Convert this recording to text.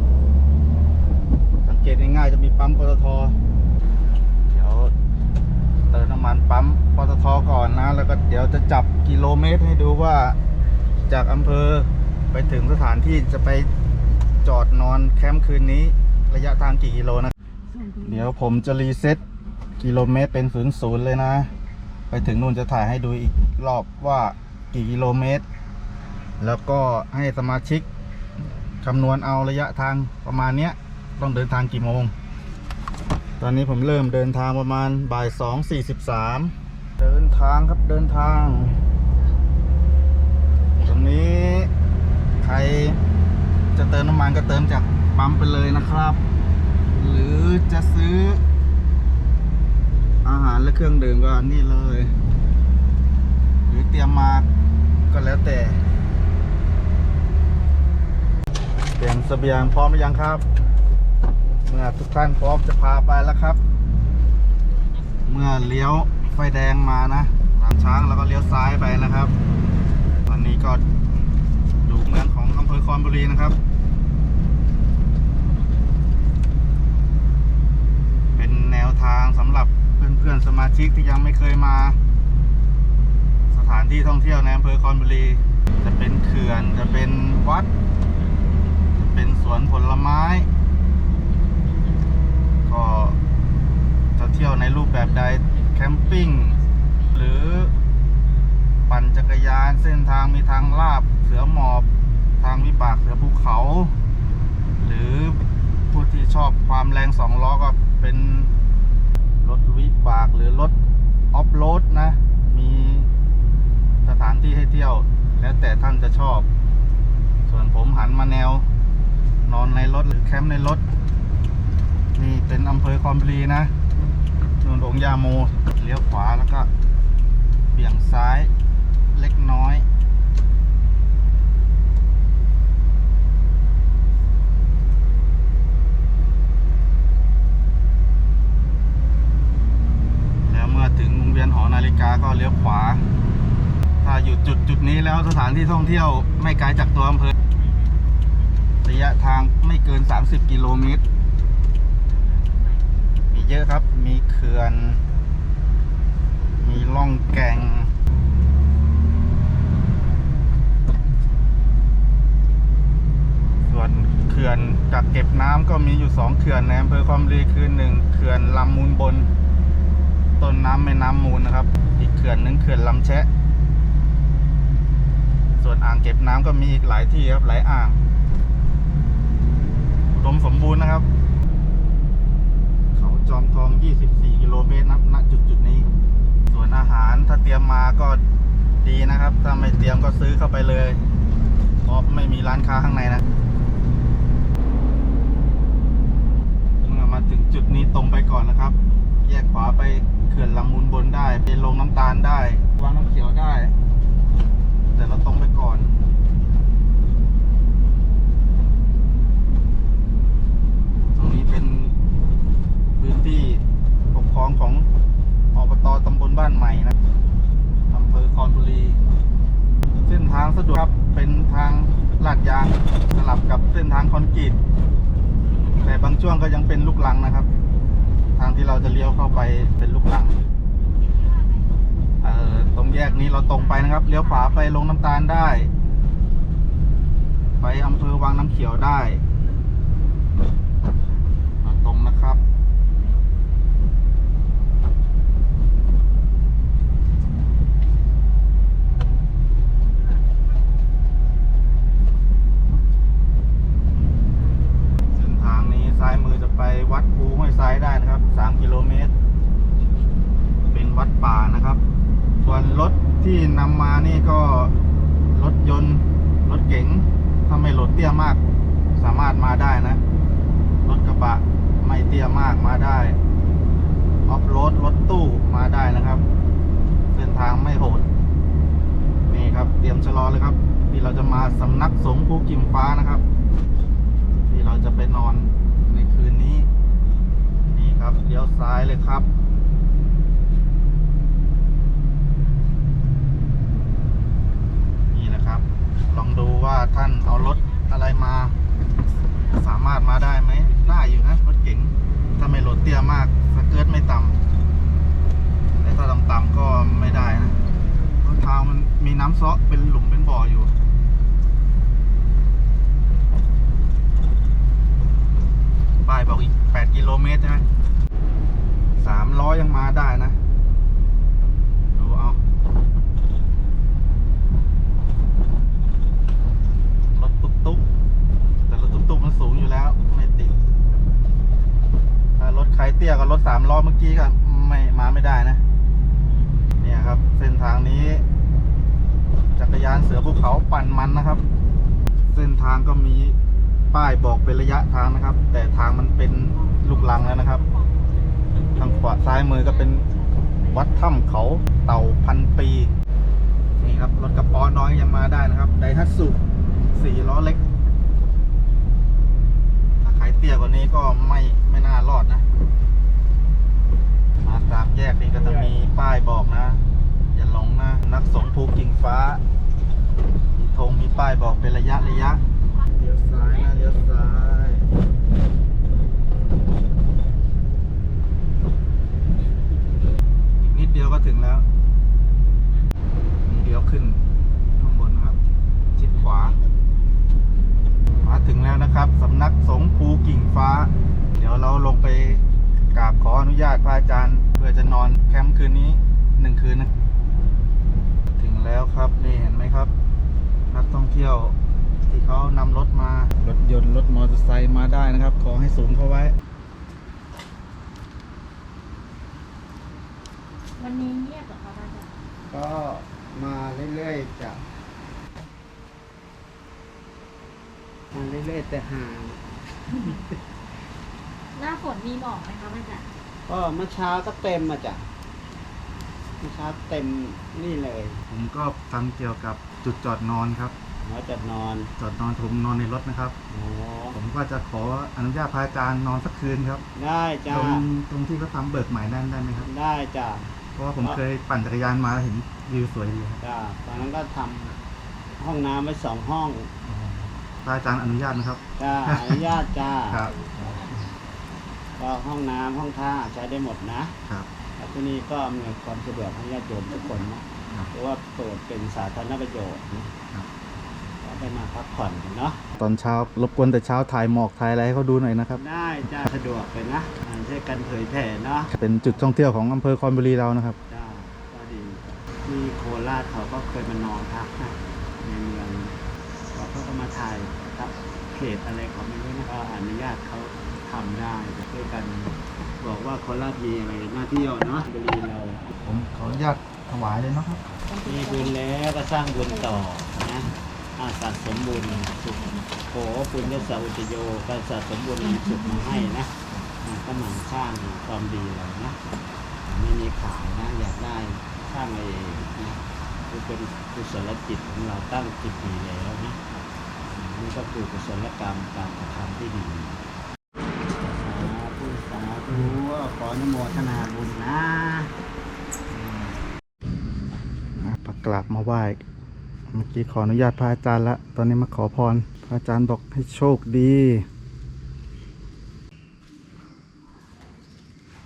สังเกตง่ายๆจะมีปั๊มปตทเดี๋ยวเติมน้ำมันปั๊มปตทก่อนนะ แล้วก็เดี๋ยวจะจับกิโลเมตรให้ดูว่าจากอำเภอไปถึงสถานที่จะไปจอดนอนแคมป์คืนนี้ ระยะทางกี่กิโลนะ เดี๋ยวผมจะรีเซ็ตกิโลเมตรเป็นศูนย์ศูนย์เลยนะ ไปถึงนู่นจะถ่ายให้ดูอีกรอบว่ากี่กิโลเมตร แล้วก็ให้สมาชิกคำนวณเอาระยะทางประมาณเนี้ย ต้องเดินทางกี่โมง ตอนนี้ผมเริ่มเดินทางประมาณบ่ายสองสี่สิบสามเดินทางครับเดินทาง ตรงนี้ใครจะเติมน้ำมันก็เติมจากปั๊มไปเลยนะครับ หรือจะซื้อ อาหารและเครื่องดื่มก็นี่เลย หรือเตรียมมาก็แล้วแต่ เตรียมเสบียงพร้อมหรือยังครับ เมื่อทุกท่านพร้อมจะพาไปแล้วครับ เมื่อเลี้ยวไฟแดงมานะหลังช้างแล้วก็เลี้ยวซ้ายไปนะครับ ตอนนี้ก็อยู่เมืองของอำเภอคอนบุรีนะครับเป็นแนวทางสำหรับ เพื่อนๆสมาชิกที่ยังไม่เคยมา สถานที่ท่องเที่ยวในอำเภอคอนบุรี จะเป็นเขื่อนจะเป็นวัด จะเป็นสวนผลไม้ ก็จะเที่ยวในรูปแบบใดแคมปิ้งหรือปั่นจักรยานเส้นทางมีทางลาบเสือหมอบทางวิบากเสือภูเขา หรือผู้ที่ชอบความแรงสองล้อก็เป็น รถวิบากหรือรถออฟโรดนะ มีสถานที่ให้เที่ยว แล้วแต่ท่านจะชอบ ส่วนผมหันมาแนว นอนในรถหรือแคมป์ในรถ นี่เป็นอำเภอคอนบุรีนะนูนองยาโม เลี้ยวขวาแล้วก็ เบี่ยงซ้ายเล็กน้อย แล้วเมื่อถึงวงเวียนหอนาฬิ กาก็เลี้ยวขวา ถ้าอยู่จุดจุดนี้แล้วสถานที่ท่องเที่ยวไม่ไกลจากตัวอำเภอระยะทางไม่เกิน 30 กิโลเมตร มีเยอะครับ มีเขื่อน มีล่องแก่งส่วนเขื่อนกักเก็บน้ำก็มีอยู่สองเขื่อนในอำเภอคอมรีคือหนึ่งเขื่อนลำมูลบน ต้นน้ำแม่น้ำมูลนะครับ อีกเขื่อนหนึ่งเขื่อนลำแชะ ส่วนอ่างเก็บน้ำก็มีอีกหลายที่ครับหลายอ่างอุดมสมบูรณ์นะครับ เขาจอมทอง 24 กิโลเมตรนะณจุดจุดนี้ ส่วนอาหารถ้าเตรียมมาก็ดีนะครับ ถ้าไม่เตรียมก็ซื้อเข้าไปเลยเพราะไม่มีร้านค้าข้างในนะเมื่อมาถึงจุดนี้ตรงไปก่อนนะครับ แยกขวาไปเขื่อนลำมูลบนได้ ไปลงน้ำตาลได้ วางน้ำเขียวได้ แต่เราตรงไปก่อน ตรงนี้เป็นพื้นที่ปกครองของอบตตำบลบ้านใหม่นะอำเภอคอนบุรี เส้นทางสะดวกครับเป็นทางลาดยางสลับกับเส้นทางคอนกรีตแต่บางช่วงก็ยังเป็นลูกลังนะครับ ทางที่เราจะเลี้ยวเข้าไปเป็นลูกลังเอ่อตรงแยกนี้เราตรงไปนะครับ เลี้ยวขวาไปลงน้ำตาลได้ ไปอำเภอวังน้ำเขียวได้ มาตรงนะครับ เส้นทางนี้ซ้ายมือจะไปวัดภูห้วยซ้ายได้นะครับ 3 กิโลเมตร เป็นวัดป่านะครับ ส่วนรถที่นำมานี่ก็รถยนต์รถเก๋งถ้าไม่รถเตี้ยมาก สามารถมาได้นะ รถกระบะไม่เตี้ยมากมาได้ออฟโรดรถตู้มาได้นะครับ เส้นทางไม่โหดนี่ครับเตรียมชะลอเลยครับ ที่เราจะมาสำนักสงฆ์ภูกิมฟ้านะครับ ที่เราจะไปนอนในคืนนี้ นี่ครับเลี้ยวซ้ายเลยครับ ลองดูว่าท่าน นี่ยครับ เส้นทางนี้ จักรยานเสือภูเขาปั่นมันนะครับ เส้นทางก็มีป้ายบอกเป็นระยะทางนะครับ แต่ทางมันเป็นลูกลังแล้วนะครับ ทางขวาซ้ายมือก็เป็นวัดถ้ำเขาเต่าพันปีนี่ครับรถกระป๋อน้อยยังมาได้นะครับไดฮัตสุสี่ล้อเล็ก ถ้าใครเตี้ยกว่านี้ก็ไม่ไม่น่ารอดนะมาตามแยกนี้ก็จะมีป้ายบอกนะ อย่าหลงนะ นักสงฆ์ภูกิ่งฟ้า มีธงมีป้ายบอกเป็นระยะระยะเลี้ยวซ้ายนะเลี้ยวซ้ายอีกนิดเดียวก็ถึงแล้วมีเลี้ยวขึ้นข้างบนนะครับ ชิดขวา มาถึงแล้วนะครับสำนักสงฆ์ภูกิ่งฟ้า เดี๋ยวเราลงไปกราบขออนุญาตพระอาจารย์ เพื่อจะนอนแคมป์คืนนี้หนึ่งคืนนะถึงแล้วครับนี่เห็นไหมครับ นักท่องเที่ยวที่เขานำรถมา รถยนต์รถมอเตอร์ไซค์มาได้นะครับ ขอให้สูงเข้าไว้ วันนี้เงียบเหรอคะอาจารย์ ก็มา เรื่อยๆจ้ะมาเรื่อยๆแต่ห่างหน้าฝนมีหมอกไหมคะอาจารย์ก็เมื่อเช้าก็เต็มมาจ้ะเมื่อเช้าเต็มนี่เลยผมก็ทำเกี่ยวกับจุดจอดนอนครับ หัวจะนอนจอดนอนผมนอนในรถนะครับ โอ้ผมก็จะขออนุญาตพระอาจารย์นอนสักคืนครับได้จ้าตรงตรงที่เขาทำเบิกใหม่นั่นได้ไหมครับ ได้จ้ะ เพราะว่าผมเคยปั่นจักรยานมาแล้วเห็น วิวสวยดีครับจ้าตอนนั้นก็ทำห้องน้ำไว้สองห้องพระอาจารย์อนุญาตนะครับจ้าอนุญาตจ้าครับ ก็ห้องน้ำห้องท่าใช้ได้หมดนะครับ แล้วที่นี่ก็อำนวยความสะดวกให้ญาติโยมทุกคนนะครับเพราะว่าเปิดเป็นสาธารณประโยชน์นะครับ ก็ไปมาพักผ่อนกันเนาะตอนเช้ารบกวนแต่เช้าถ่ายหมอกถ่ายอะไรให้เขาดูหน่อยนะครับ ได้จ้าสะดวกเลยนะอ่าช่วยกันเผยแผ่เนาะเป็นจุดท่องเที่ยวของอำเภอคอนบุรีเรานะครับจ้าก็ดีที่โค ราชเขาก็เคยมานอนพักนะในเมืองเขาก็มาถ่ายเขตอะไรเขาไม่รู้นะก็อนุญาตเขาทำได้ช่วยกันบอกว่าโคราชมีอะไรน่าเที่ยวเนาะบรีเราผมขออนุญาตถวายเลยนะครับมีบุญแล้วก็สร้างบุญต่อนะอาสะสมบุญสุขโขปุญญสาอุจโยการสะสมบุญสุขมาให้นะก็หมั่นสร้างความดีเรานะไม่มีขายนะ อยากได้สร้างเองนะ คือเป็นกุศลจิตของเราตั้งจิตดีแล้วนะอ่นี่ก็คือกุศลกรรมการกระทำที่ดีสาธุสาธุขออนุโมทนาบุญนะปักกราบมาไหว้เมื่อกี้ขออนุญาตพระอาจารย์ละ ตอนนี้มาขอพร พระอาจารย์บอกให้โชคดี